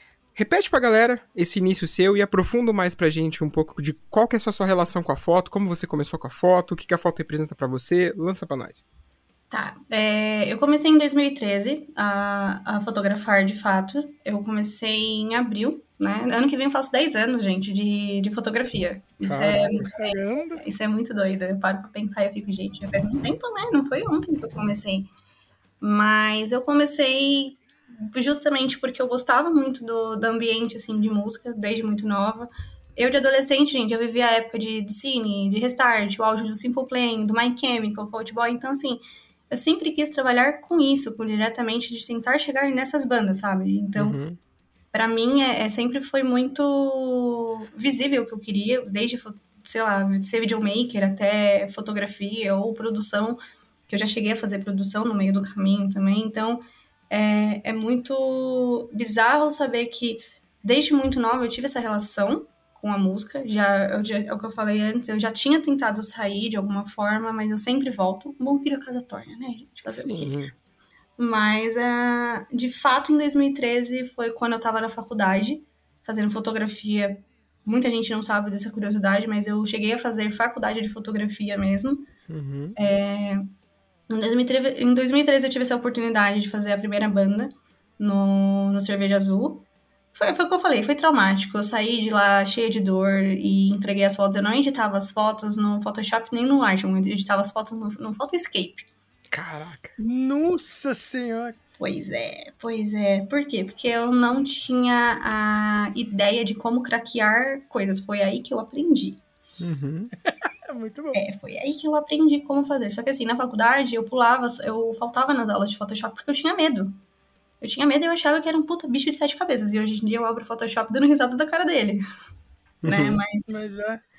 Repete pra galera esse início seu e aprofunda mais pra gente um pouco de qual que é a sua relação com a foto, como você começou com a foto, o que, que a foto representa pra você. Lança pra nós. Tá, é, eu comecei em 2013 a, a fotografar de fato. Eu comecei em abril, né? Ano que vem eu faço 10 anos, gente, de, de fotografia. Isso é, Caramba. isso é muito doido. Eu paro pra pensar e eu fico, gente, já faz um tempo, né? Não foi ontem que eu comecei. Mas eu comecei justamente porque eu gostava muito do, do ambiente, assim, de música, desde muito nova. Eu, de adolescente, gente, eu vivi a época de, de Cine, de Restart, o auge do Simple Plan, do My Chemical, Fault Boy. Então, assim, eu sempre quis trabalhar com isso, com diretamente, de tentar chegar nessas bandas, sabe? Então, Uhum. Pra mim, é, é- sempre foi muito visível o que eu queria, desde, sei lá, ser videomaker até fotografia ou produção, que eu já cheguei a fazer produção no meio do caminho também. Então, é, é muito bizarro saber que, desde muito nova, eu tive essa relação com a música. Já, eu já, é o que eu falei antes, eu já tinha tentado sair de alguma forma, mas eu sempre volto. Bom filho a casa torna, né, gente? Fazer? Sim. Mas, ah, de fato, em 2013 foi quando eu tava na faculdade, fazendo fotografia. Muita gente não sabe dessa curiosidade, mas eu cheguei a fazer faculdade de fotografia mesmo. Uhum. Em 2013, em 2013 eu tive essa oportunidade de fazer a primeira banda no, no Cerveja Azul. Foi, foi o que eu falei, foi traumático. Eu saí de lá cheia de dor e entreguei as fotos. Eu não editava as fotos no Photoshop nem no Lightroom, eu editava as fotos no, no Photoscape. Caraca. Nossa senhora. Pois é, pois é. Por quê? Porque eu não tinha a ideia de como craquear coisas. Foi aí que eu aprendi. Uhum. É muito bom. É, foi aí que eu aprendi como fazer. Só que assim, na faculdade eu pulava, eu faltava nas aulas de Photoshop porque eu tinha medo. Eu tinha medo e eu achava que era um puta bicho de sete cabeças. E hoje em dia eu abro o Photoshop dando risada da cara dele. né? Mas Mas é.